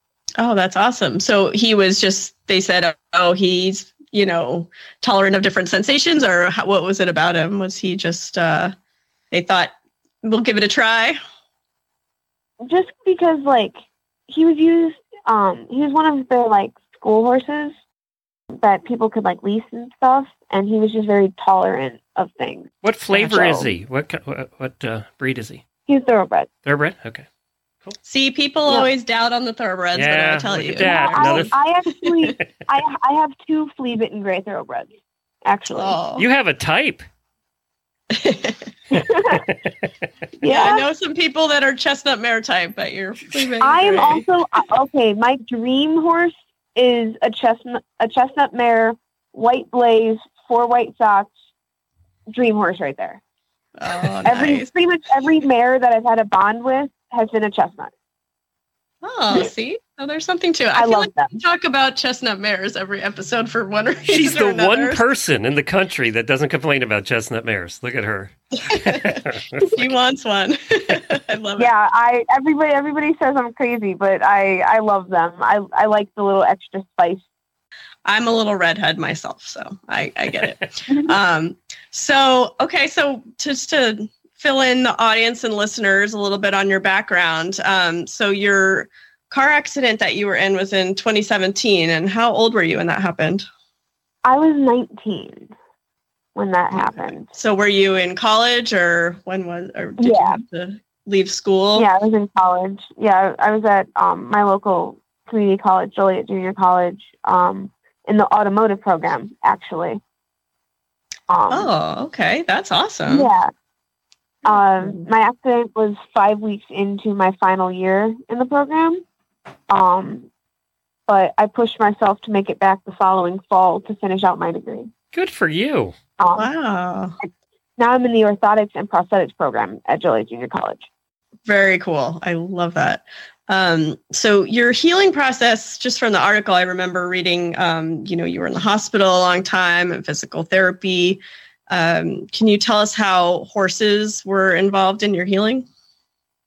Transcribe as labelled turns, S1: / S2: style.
S1: Oh, that's awesome. So he was just, they said, oh, he's, you know, tolerant of different sensations, or how, what was it about him? Was he just, uh, they thought, we'll give it a try?
S2: Just because, like, he was used, um, he was one of the, like, school horses that people could, like, lease and stuff, and he was just very tolerant of things.
S3: What flavor is he? What what, what uh, breed is he?
S2: He's thoroughbred.
S3: Thoroughbred. Okay. Cool.
S1: See, people
S2: Yeah.
S1: always doubt on the thoroughbreds, but
S3: Yeah,
S1: I tell you.
S3: at that.
S2: I, I actually, I, I have two flea bitten gray thoroughbreds, actually.
S1: Oh.
S3: You have a type.
S1: yeah,
S2: Yeah.
S1: I know some people that are chestnut mare type, but you're
S2: I am also uh, okay. My dream horse is a chestnut, a chestnut mare, white blaze, four white socks. Dream horse right there.
S1: Oh,
S2: Every
S1: nice.
S2: pretty much every mare that I've had a bond with has been a chestnut.
S1: Oh, see? Oh, there's something to it. I,
S2: I
S1: feel
S2: love
S1: like
S2: them.
S1: we talk about chestnut mares every episode for one reason
S3: She's
S1: or
S3: the
S1: another.
S3: one person in the country that doesn't complain about chestnut mares. Look at her.
S1: she wants one. I love it.
S2: Yeah, I everybody everybody says I'm crazy, but I I love them. I I like the little extra spice.
S1: I'm a little redhead myself, so I, I get it. um, so, okay, so just to fill in the audience and listeners a little bit on your background. Um, so, your car accident that you were in was in 2017, and how old were you when that happened?
S2: I was 19 when that happened.
S1: So, were you in college, or when was, or did you have to leave school?
S2: Yeah, I was in college. Yeah, I was at um, my local community college, Joliet Junior College, um, in the automotive program, actually. Um,
S1: Oh, okay, that's awesome.
S2: Yeah. Um, my accident was five weeks into my final year in the program. Um, but I pushed myself to make it back the following fall to finish out my degree.
S3: Good for you.
S2: Um,
S1: Wow.
S2: Now I'm in the orthotics and prosthetics program at Joliet Junior College.
S1: Very cool. I love that. Um, so your healing process, just from the article, I remember reading, um, you know, you were in the hospital a long time and physical therapy. Um, can you tell us how horses were involved in your healing?